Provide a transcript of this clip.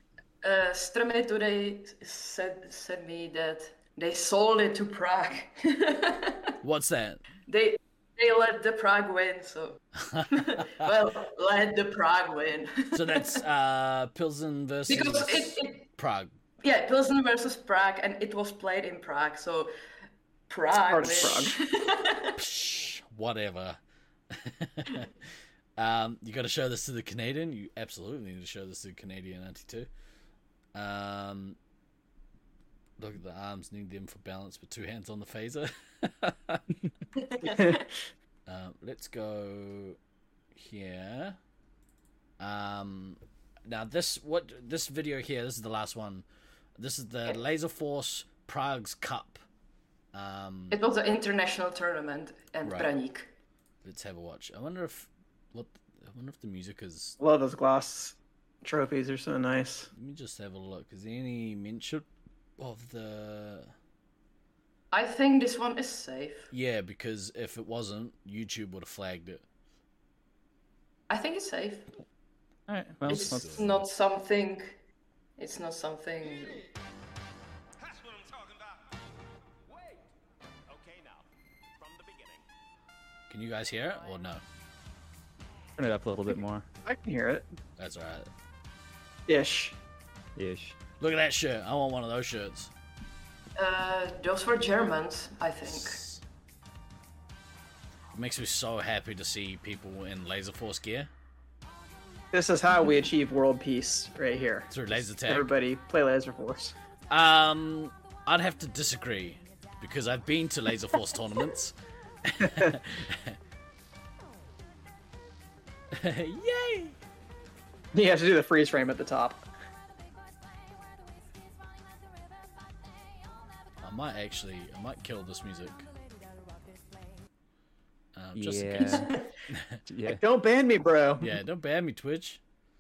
Uh, Streme today said said me that they sold it to Prague. What's that? they they let the Prague win, so well, let the Prague win. So that's uh, Pilsen versus because it, it Prague. yeah, Pilsen versus Prague, and it was played in Prague, so Prague. part of wins. Psh, whatever. um, you got to show this to the Canadian. You absolutely need to show this to the Canadian auntie too. Um, look at the arms. Need them for balance, but two hands on the phaser. um, let's go here. Um, now this what this video here. This is the last one. This is the Laser Force Prague's Cup. Um, It was an international tournament and Right. Branik. let's have a watch. I wonder if what I wonder if the music is. Love those glass trophies; they're so nice. Let me just have a look. Is there any mention of the? I think this one is safe. Yeah, because if it wasn't, YouTube would have flagged it. I think it's safe. All right. Well, It's let's- not something It's not something. That's what I'm talking about. Wait. Okay, now, from the beginning. Can you guys hear it or no? Turn it up a little bit more. I can hear it. That's alright. Ish. Ish. Look at that shirt. I want one of those shirts. Uh, those were Germans, I think. It makes me so happy to see people in Laser Force gear This is how we achieve world peace right here. through laser tag. Everybody play Laser Force. Um, I'd have to disagree because I've been to Laser Force tournaments. Yay! You have to do the freeze frame at the top. I might actually, I might kill this music. Um, just in case. yeah. yeah. Don't ban me, bro. Yeah, don't ban me, Twitch.